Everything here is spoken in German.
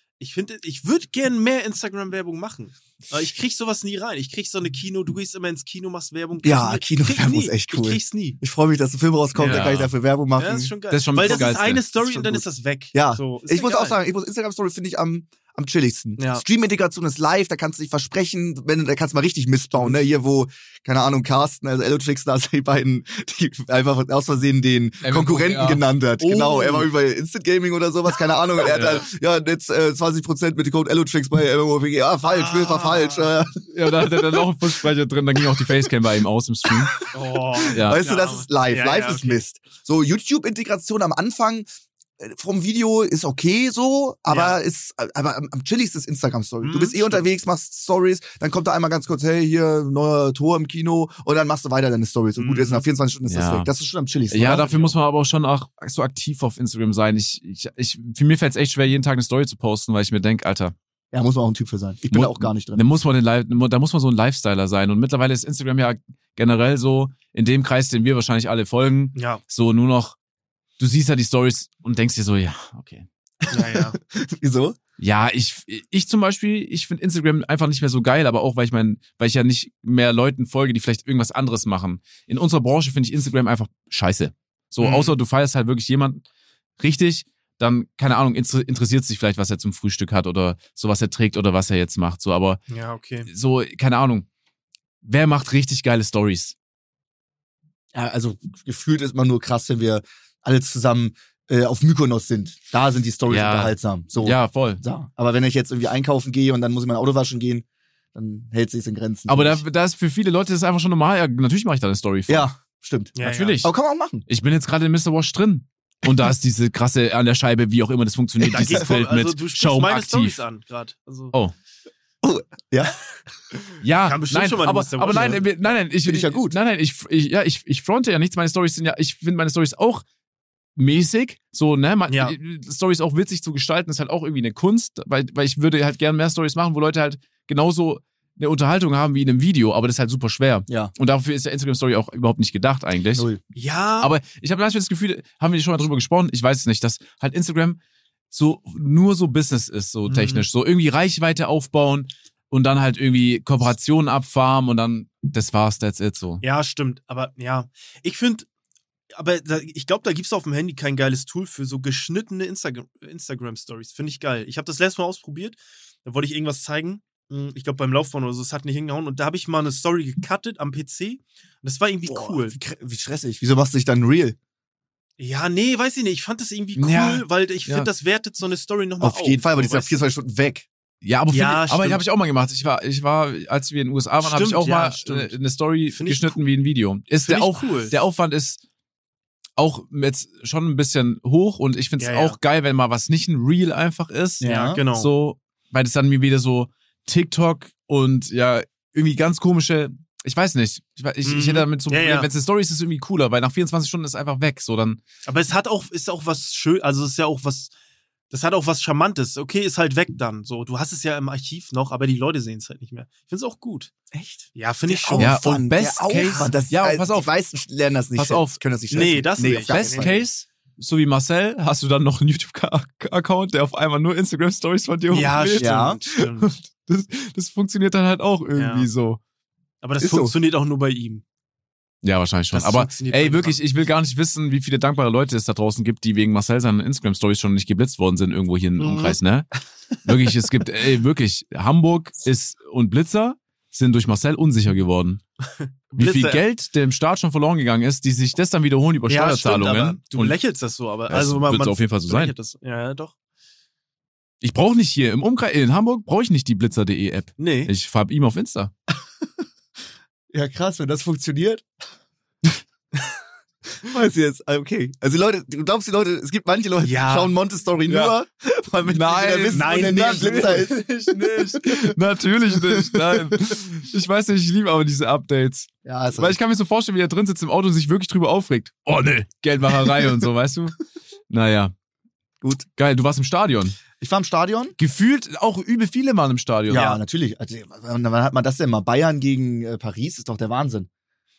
Ich finde, ich würde gern mehr Instagram-Werbung machen. Aber ich krieg sowas nie rein. Ich krieg so eine Kino, du gehst immer ins Kino, machst Werbung. kriegst Ja, nie- Kino-Werbung krieg nie. ist echt cool. Ich krieg's nie. Ich freue mich, dass ein Film rauskommt, Ja. dann kann ich dafür Werbung machen. Ja, das ist schon geil. Das ist schon Weil das das ist Geilste. eine Das Story ist und dann gut. ist das weg. Ja. So, ist ich muss egal. auch sagen, ich muss Instagram-Story finde ich am, am chilligsten. Ja. Stream-Integration ist live, da kannst du dich versprechen, wenn du- da kannst du mal richtig missbauen, ne? Hier, wo, keine Ahnung, Carsten, also Elotrix, da die beiden, die einfach aus Versehen den MMO, Konkurrenten ja. genannt hat. Oh. Genau, er war über Instant Gaming oder sowas, keine Ahnung. Und er hat Ja. dann, ja, jetzt äh, 20% mit dem Code Elotrix bei MMORPG. Ja, falsch, Ah. will war falsch. Äh, Ja, da hat er dann auch einen Fußsprecher drin, dann ging auch die Facecam bei ihm aus im Stream. Oh, Ja. Weißt du, das aber- ist live. Ja, live ja, ist okay. Mist. So, YouTube-Integration am Anfang äh, vom Video ist okay so, aber Ja. ist äh, aber am, am chilligsten ist Instagram-Story. du Mhm, bist eh stimmt. unterwegs, machst Stories, dann kommt da einmal ganz kurz, hey, hier, neuer Tor im Kino und dann machst du weiter deine Stories. Und gut, Mhm. ist nach 24 Stunden ist das Ja. weg. Das ist schon am chilligsten. Ja, oder? dafür muss man aber auch schon auch so aktiv auf Instagram sein. Ich, ich, ich, für mir fällt es echt schwer, jeden Tag eine Story zu posten, weil ich mir denk, Alter, ja, muss man auch ein Typ für sein. Ich bin Mu- ne da auch gar nicht Da drin. muss man den, Li- da muss man so ein Lifestyler sein. Und mittlerweile ist Instagram ja generell so in dem Kreis, den wir wahrscheinlich alle folgen, Ja, so nur noch. Du siehst ja die Stories und denkst dir so, ja, okay. ja, ja. Wieso? Ja, ich, ich zum Beispiel, ich finde Instagram einfach nicht mehr so geil, aber auch, weil ich mein, weil ich ja nicht mehr Leuten folge, die vielleicht irgendwas anderes machen. In unserer Branche finde ich Instagram einfach scheiße. So, Mhm. außer du feierst halt wirklich jemanden richtig, dann, keine Ahnung, inter interessiert sich vielleicht, was er zum Frühstück hat oder so, was er trägt oder was er jetzt macht. So, aber Ja, okay. so, keine Ahnung. Wer macht richtig geile Stories? Ja, also gefühlt ist man nur krass, wenn wir alle zusammen äh, auf Mykonos sind. Da sind die Stories Ja. unterhaltsam. So. Ja, voll. Ja, aber wenn ich jetzt irgendwie einkaufen gehe und dann muss ich mein Auto waschen gehen, dann hält sich's in Grenzen. Aber da, finde da ist für viele Leute das einfach schon normal. Ja, natürlich mache ich da eine Story ich. von. ja, stimmt. Ja, natürlich. Aber kann man auch machen. Ich bin jetzt gerade in Mr. Wash drin. Und da ist diese krasse an der Scheibe, wie auch immer das funktioniert, Da dieses geht's voll- Bild also, mit du sprichst Schaum meine Stories aktiv. an gerade. Also, Oh. Ja, Kam bestimmt nein, schon mal in aber, Mr. Wash, aber nein, oder? wir- nein, nein, ich, Find ich ja gut. Nein, nein, ich, ich, ja, ich, ich fronte ja nichts. Meine Stories sind ja, ich finde meine Stories auch mäßig, so, ne, man, Ja. Stories auch witzig zu gestalten, ist halt auch irgendwie eine Kunst, weil, weil ich würde halt gern mehr Stories machen, wo Leute halt genauso eine Unterhaltung haben wie in einem Video, aber das ist halt super schwer. Ja. Und dafür ist der Instagram Story auch überhaupt nicht gedacht eigentlich. Null. Ja, Aber ich habe manchmal das Gefühl, haben wir schon mal drüber gesprochen, ich weiß es nicht, dass halt Instagram so nur so Business ist, so Mhm. technisch. So irgendwie Reichweite aufbauen und dann halt irgendwie Kooperationen abfarmen und dann das war's, that's it so. ja, stimmt. Aber ja, ich finde, aber da, ich glaube, da gibt's auf dem Handy kein geiles Tool für so geschnittene Instagram- Instagram-Stories. Finde ich geil. Ich habe das letzte Mal ausprobiert. Da wollte ich irgendwas zeigen. Hm, Ich glaube, beim Laufbahn oder so, es hat nicht hingehauen. Und da habe ich mal eine Story gecuttet am PC. Und das war irgendwie Boah, cool. Wie, kr- wie stressig. Wieso machst du dich dann real? Ja, nee, weiß ich nicht. Ich fand das irgendwie cool, Ja. weil ich Ja. finde, das wertet so eine Story nochmal auf. Auf jeden Fall, weil die so, sind ja weißt du? 24 Stunden weg. Ja, Ja, aber, finde- aber stimmt. habe ich auch mal gemacht. Ich war, ich war, als wir in den USA waren, habe ich Stimmt, auch ja, mal stimmt. äh, eine Story Finde ich geschnitten wie ein Video. Finde Ist der, ich Auf, cool. der Aufwand ist auch jetzt schon ein bisschen hoch und ich finde es Ja, ja. auch geil, wenn mal was nicht ein Real einfach ist. ja, Ja. genau. So, weil das dann mir wieder so TikTok und ja, irgendwie ganz komische Ich weiß nicht. Ich, we- ich, ich Mhm. hätte damit so, Ja, ja. wenn es eine Story ist, ist es irgendwie cooler, weil nach 24 Stunden ist es einfach weg. So, dann, Aber es hat auch, ist auch was schön, also es ist ja auch was, das hat auch was Charmantes. Okay, ist halt weg dann. So, du hast es ja im Archiv noch, aber die Leute sehen es halt nicht mehr. Ich finde es auch gut. Echt? Ja, finde ich schon. Ja, und best der Aufwand, case- Das, Ja, und äh, pass auf. Die meisten lernen das nicht. Pass auf. schätzen, Können das nicht Nee, schätzen. das nicht. auf gar keinen Best Fall. Case, so wie Marcel, hast du dann noch einen YouTube-Account, der auf einmal nur Instagram-Stories von dir Ja, hochlädt. stimmt, Ja. stimmt. Das, das funktioniert dann halt auch irgendwie Ja. so. Aber das Ist so. funktioniert auch nur bei ihm. Ja, wahrscheinlich schon. Das Aber funktioniert bei ey, ihm wirklich, dann. ich will gar nicht wissen, wie viele dankbare Leute es da draußen gibt, die wegen Marcel seinen Instagram-Stories schon nicht geblitzt worden sind, irgendwo hier im Mhm. Umkreis, ne? Wirklich, es gibt, ey, wirklich, Hamburg ist und Blitzer sind durch Marcel unsicher geworden. Wie viel Blitzer- Geld dem Staat schon verloren gegangen ist, die sich das dann wiederholen über Ja, stimmt, Steuerzahlungen. aber du Und lächelst das so, aber Das also man, wird's man auf jeden Fall so sein. lächelt Das. Ja, ja, doch. ich brauche nicht hier im Umkreis, in Hamburg brauche ich nicht die Blitzer.de App. Nee. Ich fahr ihm auf Insta. Ja, krass, wenn das funktioniert. Weiß ich jetzt, okay. Also die Leute, du glaubst die Leute, es gibt manche Leute, die Ja. schauen Montessori Ja. nur, weil Nein, wir wissen, nein, wo der nein, nächste Blitzer ist. nicht. Natürlich nicht. Nein. Ich weiß nicht, ich liebe aber diese Updates. Ja, also, ist Weil ich kann mir so vorstellen, wie er drin sitzt im Auto und sich wirklich drüber aufregt. Oh ne, Geldmacherei und so, weißt du? Naja. Gut. Geil, du warst im Stadion. Ich war im Stadion. Gefühlt auch übel viele waren im Stadion. Ja, natürlich. Also, wann wann hat man das denn mal? Bayern gegen äh, Paris ist doch der Wahnsinn.